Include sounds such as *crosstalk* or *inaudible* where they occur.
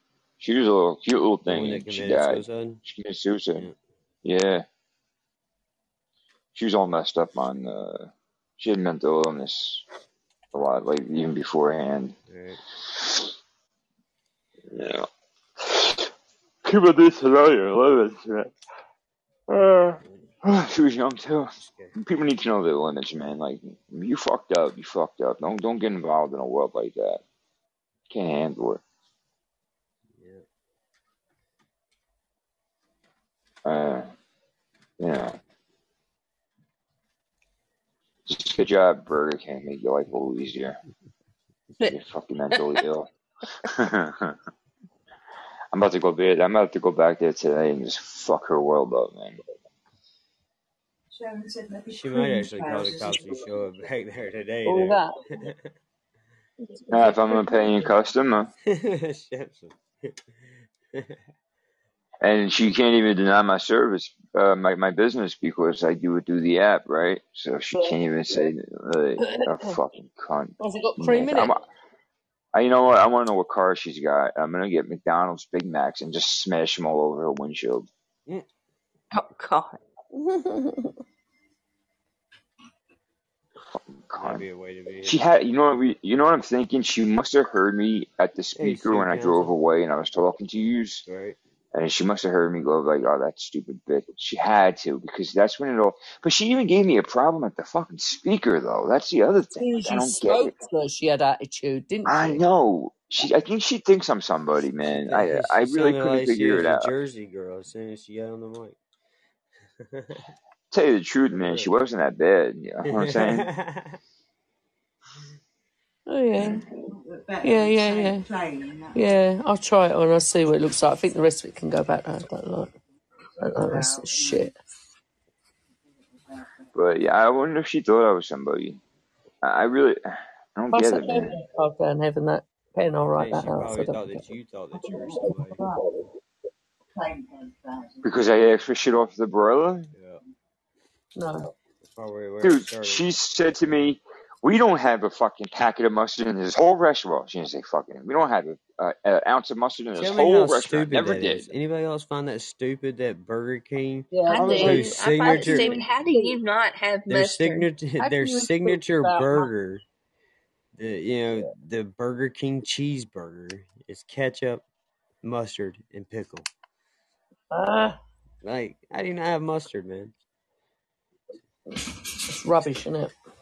she was a little cute little thing, that she committed died. suicide. She committed suicide. Yeah. Yeah. She was all messed up on. Uh, she had mental illness a lot, like even beforehand. Right. Yeah. Familiar. I love it. shit. Uh, *sighs* she was young too. People need to know their limits, man. Like you fucked up, you fucked up. Don't don't get involved in a world like that. Can't handle it. Yeah. Uh, you know, just a good job, Burger King. Make your life a little easier. You're fucking mentally ill. *laughs* *laughs* I'm about to go bed. I'm about to go back there today and just fuck her world up, man. Sharon said maybe She might cream actually call the trousers cops is and show up *laughs* back there today. All There. that. *laughs* Uh, if I'm a paying customer, Simpson. *laughs* and she can't even deny my service, uh, my my business because I do it through the app, right? So she can't even say like, a fucking cunt. Has it got cream Man, in I'm, it? I, you know what? I want to know what car she's got. I'm gonna get McDonald's Big Macs and just smash them all over her windshield. Mm. Oh God. *laughs* Fucking be a way to be. She had, you know, what we, you know what I'm thinking. She must have heard me at the Hey, speaker when I drove away and I was talking to you, Right. And she must have heard me go like, "Oh, that stupid bitch." She had to because that's when it all. But she even gave me a problem at the fucking speaker, though. That's the other thing. Like, I don't get spoke it. to her, she had attitude, didn't she? I she? know. She, I think she thinks I'm somebody, man. I, I really couldn't like figure it a out. Jersey girl as soon as she got on the mic. Tell you the truth, man, she *laughs* wasn't that bad. You know what I'm saying? *laughs* Oh yeah, better yeah, than yeah, saying yeah, plain that. yeah. I'll try it on. I'll see what it looks like. I think the rest of it can go back. I don't like. I don't like the rest of the shit. But yeah, I wonder if she thought I was somebody. I I really, I don't Pass get that it, pen man. card down, Heaven. That pen. I'll write Hey, she that out. So I probably don't thought forget. that you thought that you were somebody. Because I asked for shit off the broiler? Yeah. No. That's probably where it Dude, started. she said to me, we don't have a fucking packet of mustard in this whole restaurant. She didn't say fucking. We don't have uh, an ounce of mustard in this Tell whole restaurant. stupid Never did. is. Anybody else find that stupid that Burger King, Yeah, I I was do. like, I find it signature, stupid. How do you not have their mustard? signature, their can you talk signature burger, the you know the Burger King cheeseburger is ketchup, mustard, and pickle. Ah, Like I do not have mustard, man. it's rubbish, isn't it?